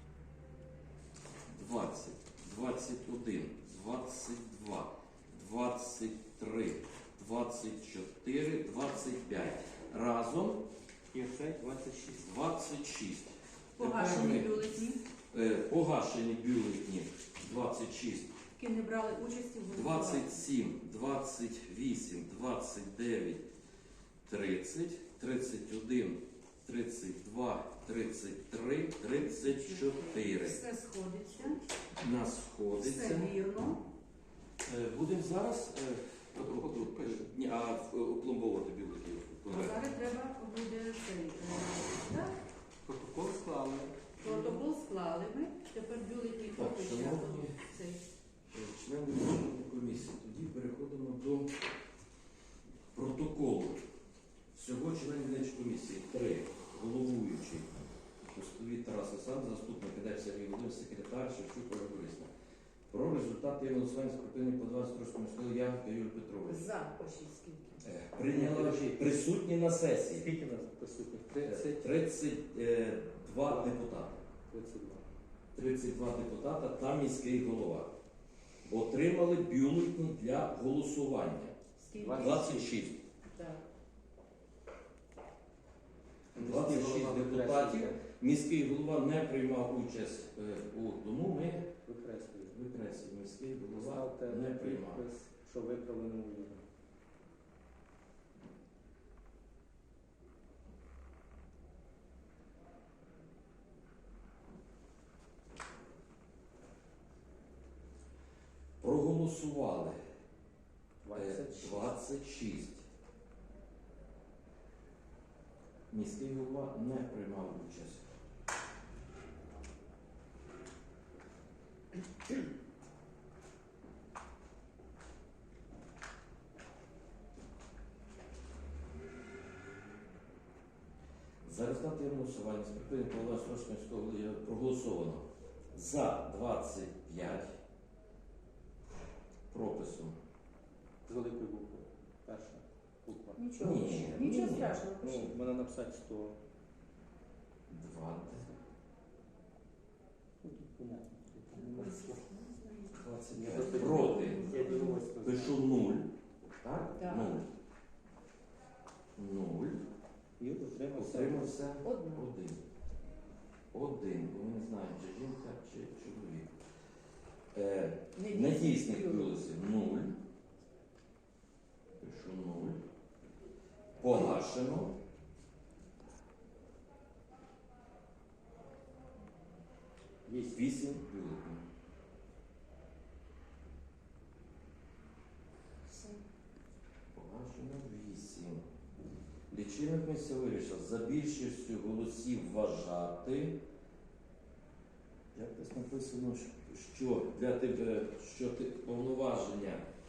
20, 21, 22, 23, 24, 25. Разом. І все 26. 26. Погашені Тепер ми, бюлетні, е, погашені бюлетні 26, які не брали участі в голосуванні. 27, 28, 29, 30, 31, 32, 33, 34. Все сходиться, нас все сходиться. вірно. Е, Будемо зараз. е, от- от- от, е, Ні, а е, опломбовувати бюлетні. А зараз треба буде цей. е, Так, Протокол склали. протокол склали ми. Тепер бюлетні Так, опечатали. шановні. Цей. Е, Члени бюджетної комісії. Тоді переходимо до протоколу. Всього членів бюджетної комісії три. Головуючий. Постовий Тарас Олександр, заступник Кадель Сергій Володимир, секретар Шевчук Ольга Борисівна. Про результати голосування з противним по 23 міського Ягодка Юрій Петрович. За по шість скільки? Е, присутні на сесії. Скільки нас присутніх? Е, 30? 32 депутати. 32. 32 депутата та міський голова. Отримали бюлетні для голосування. Скільки? 26. Так. 26 депутатів. Міський голова не приймав участь е, у тому ми Викреслюю. викреслюємо. Міський голова не приймав. що виправлено Юрі. Проголосували е, 26. 26. Міський голова не приймав участь. За результатами голосування з припинення повноважень міського голови проголосовано за 25 прописом. З великої букви. Перша буква. Нічого, Ні, нічого ні. страшного. Ну, в мене написати 100. 20. Ну, тут понятно. Проти. Я дивилась, то Пишу 0. Так? Так. 0. 0. І утримався. Утримався Одна. один. Один. Бо ми не знаємо, чи жінка, чи чоловік. Е, Недійсних голосів 0. Пишу 0. Погашено. Вісім. 8 бюлетнів. Все. Погашено 8. Лічильна комісія вирішила за більшістю голосів вважати. Як десь написано, що для тебе, що ти повноваження